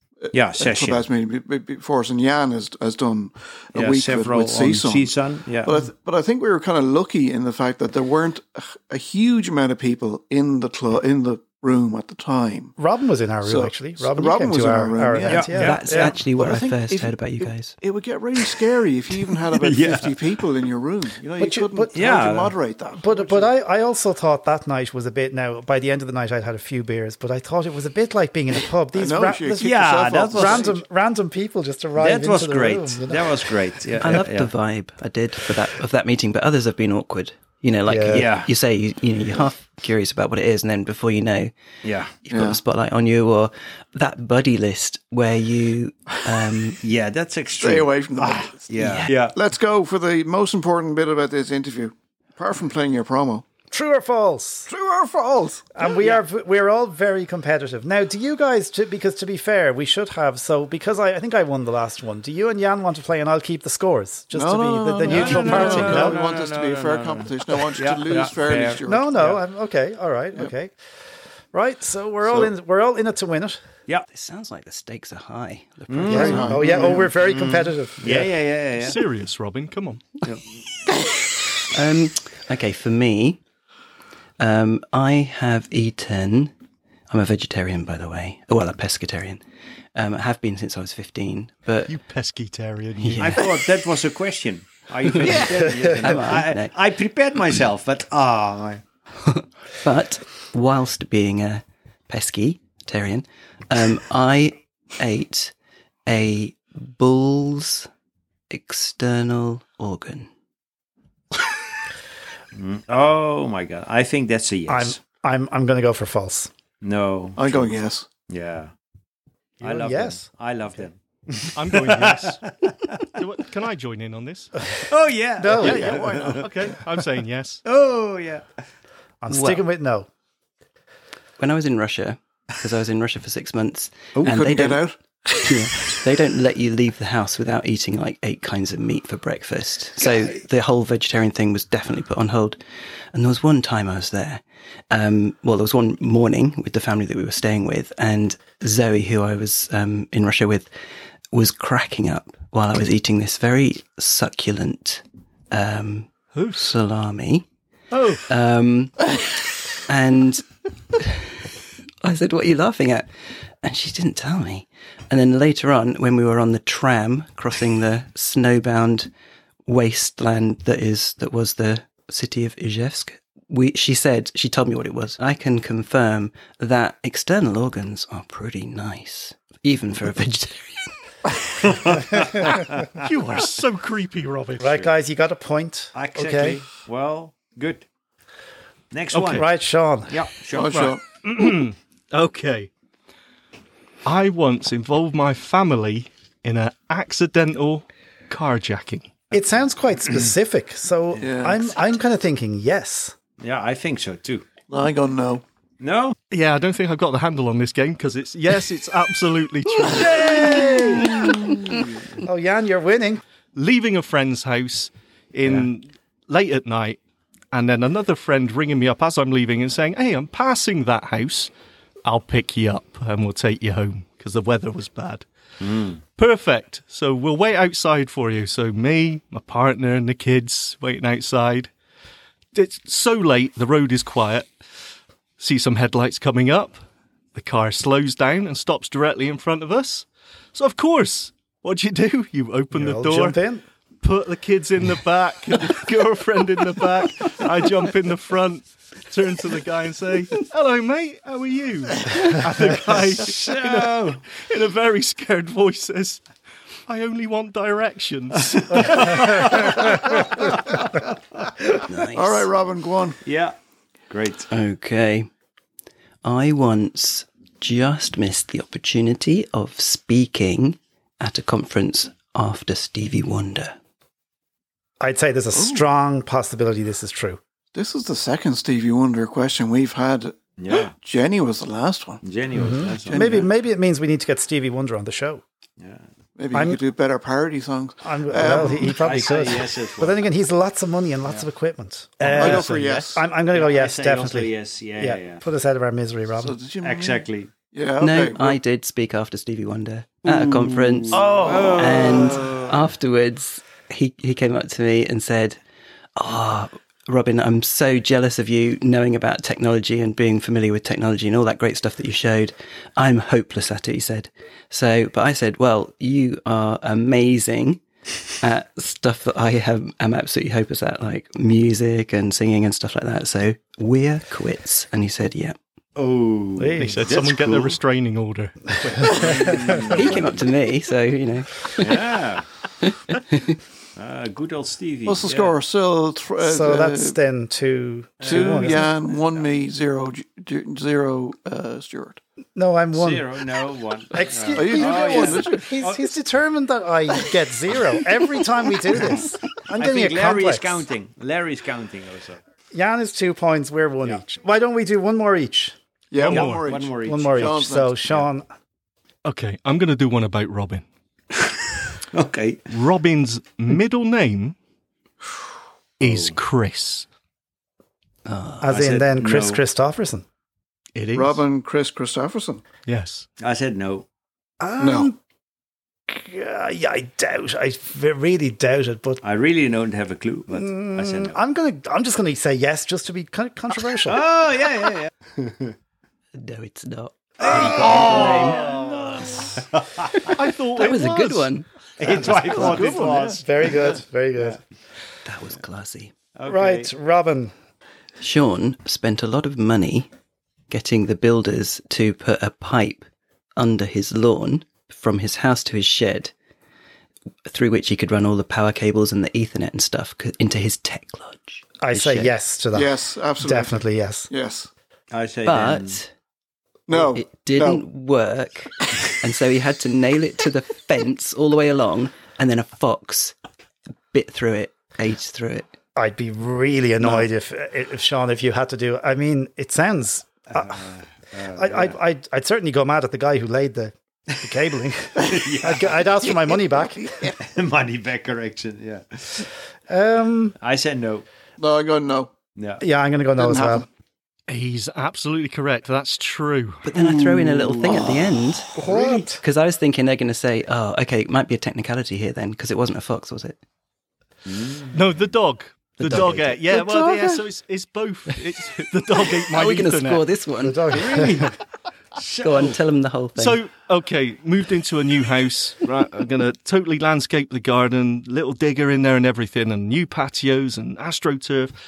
uh, Yeah, uh, session. clubhouse meeting be- be- before us, and Jan has, has done a Yeah, week several with, on with CSUN. CSUN, yeah. But I, th- but I think we were kind of lucky in the fact that there weren't a, a huge amount of people in the club in the room at the time. Robin was in our room So- actually. so Robin, Robin you came was in to our, our room, our yeah. event. Yeah, Yeah, that's actually what I think first if- heard about you guys. It would get really scary if you even had about Yeah. fifty people in your room. You know, you But you- couldn't but- how would Yeah. you moderate that. But but I, I also thought that night was a bit now by the end of the night I'd had a few beers but I thought it was a bit like being in a pub these know, ra- she this- kicked Yeah, herself that off. was- random random people just arrived That was into the great. room, you know? That was great. Yeah, I yeah, loved yeah. the vibe I did for that of that meeting, but others have been awkward. You know, like Yeah. You, Yeah. you say, you, you know, you're half curious about what it is, and then before you know, Yeah. you've got the spotlight on you, or that buddy list where you, um, yeah, that's extreme. Stay away from the yeah. yeah. Let's go for the most important bit about this interview, apart from playing your promo. True or false? True or false? And we are we're all very competitive. Now, do you guys to, because to be fair, we should have so because I, I think I won the last one. Do you and Jan want to play and I'll keep the scores just to be the, the neutral party? No, I want this to be a fair competition. I want you to lose fairly, Stuart. No, no, I'm okay. All right, okay. Right, so we're all So- in we're all in it to win it. Yeah. It sounds like the stakes are high. The Mm-hmm. Mm. prizes Yeah. are high. Oh, yeah. Oh, we're very Mm. competitive. Serious, Robin. Come on. Um, okay, for me, um, I have eaten. I'm a vegetarian, by the way. Oh, Well, a pescatarian. Um, I have been since I was 15. But you pescatarian. you. I thought that was a question. Are you vegetarian? Am I? I, I prepared myself, but ah, my- But whilst being a pescatarian, um, I ate a bull's external organ. oh my god! I think that's a yes. I'm I'm going to go for false. no, I'm going yes. Yeah, You I went love yes. them. I love them. I'm going yes. Do what- Can I join in on this? Oh yeah. No. yeah, yeah, why not? Okay, I'm saying yes. Oh yeah. I'm Well- sticking with no. When I was in Russia, because I was in Russia for six months, Oh, couldn't get don't, out? Yeah, they don't let you leave the house without eating like eight kinds of meat for breakfast. So the whole vegetarian thing was definitely put on hold. And there was one time I was there. Um, well, there was one morning with the family that we were staying with, and Zoe, who I was um, in Russia with, was cracking up while I was eating this very succulent um, salami. Oh. Um, and I said, What are you laughing at? And she didn't tell me. And then later on, when we were on the tram crossing the snowbound wasteland that is that was the city of Izhevsk, we she said she told me what it was. I can confirm that external organs are pretty nice, even for a vegetarian. You are so creepy, Robin. Right, guys, you got a point. Exactly. Okay. Well, good. Next Okay. one. Right, Sean. Yeah, Oh, Oh, Sean. Right. okay. I once involved my family in an accidental carjacking. It sounds quite specific. So Yeah. I'm I'm kind of thinking yes. Yeah, I think so too. I go no. No? Yeah, I don't think I've got the handle on this game because it's yes, it's absolutely true. oh, Jan, you're winning. Leaving a friend's house in late at night, and then another friend ringing me up as I'm leaving and saying, "Hey, I'm passing that house. I'll pick you up and we'll take you home because the weather was bad." Hmm. Perfect. So we'll wait outside for you. So me, my partner, and the kids waiting outside. It's so late. The road is quiet. See some headlights coming up. The car slows down and stops directly in front of us. So of course, what do you do? You open You the all door, jump in. put the kids in the back, and the girlfriend in the back. I jump in the front. Turn to the guy and say, "Hello, mate. How are you?" And the guy, in a- in a very scared voice, says, I only want directions. All right, Robin, go on. Yeah. Great. Okay. I once just missed the opportunity of speaking at a conference after Stevie Wonder. I'd say there's a strong possibility this is true. This is the second Stevie Wonder question we've had. Yeah. Jenny was the last one. Jenny Mhm. Maybe maybe it means we need to get Stevie Wonder on the show. Maybe I'm- you could do better parody songs. Um, I'm, well, he, he probably could. but then again, he's lots of money and lots of equipment. Uh, I go for yes. I'm, I'm going to go Yeah, I yes, say definitely. also yes. Yeah, yeah, yeah. Put us out of our misery, Robin. did you- Exactly. Yeah, no, okay, I did speak after Stevie Wonder at a Ooh. conference. Oh. And afterwards, he, he came up to me and said, Ah, Robin, I'm so jealous of you knowing about technology and being familiar with technology and all that great stuff that you showed. I'm hopeless at it, he said. So, but I said, Well, you are amazing at stuff that I have, am absolutely hopeless at, like music and singing and stuff like that. So we're quits. And he said, Yeah. Oh, they said someone get the restraining order. he came up to me, so you know. Yeah. Uh, good old Stevie. What's the yeah. score? Still, th- uh, So uh, that's then two, two one, isn't it? Jan, one me, zero, J- J- zero uh, Stuart. No, I'm one. Zero, no, one. Uh, Excuse Oh, you me. did get one, he's, did you? he's, he's determined that I get zero every time we do this. I'm I getting think a Larry complex. is counting. Larry is counting also. Jan is two points. We're one each. Why don't we do one more each? Yeah, One one more. more One each. more each. One more each. Sean's So next. Sean, Okay, I'm going to do one about Robin. okay. Robin's middle name is Chris. as I in said then Chris no. Christopherson. It is. Robin Chris Christopherson. Yes. I said no. Um, no. Uh, yeah, I doubt. I f- really doubt it. But I really don't have a clue, but I said no. I'm gonna. I'm just gonna say yes, just to be kind of controversial. Oh, yeah, yeah, yeah. No, it's not. I thought That it was a good one. It's That what I was thought a it good one, was. yeah. Very good. Very good. That was classy. Right, Robin. Sean spent a lot of money getting the builders to put a pipe under his lawn from his house to his shed through which he could run all the power cables and the ethernet and stuff c- into his tech lodge. I His say shed. yes to that. Yes, absolutely. Definitely yes. Yes. I um, say But then- no, it didn't work, and so he had to nail it to the fence all the way along, and then a fox bit through it, ate through it. I'd be really annoyed if, if Sean, if you had to do. I mean, it sounds. Uh, uh, I, I'd, I'd, I'd certainly go mad at the guy who laid the, the cabling. I'd, go- I'd ask for my money back. Money back correction, yeah. Um, I said no. No, I go no. No. yeah, I'm going to go no as well. He's absolutely correct. That's true. But then I throw in a little thing Oh. at the end. What? Because I was thinking they're going to say, "Oh, okay, it might be a technicality here then," because it wasn't a fox, was it? No, the dog. The The, dog dog, ate ate. it. Yeah, The well, dog yeah. ate- So it's, it's both. It's the dog ate my. How are we going to Ethernet. score this one? Really? Go on, tell them the whole thing. So okay, moved into a new house. Right, I'm gonna totally landscape the garden, little digger in there and everything, and new patios and astroturf.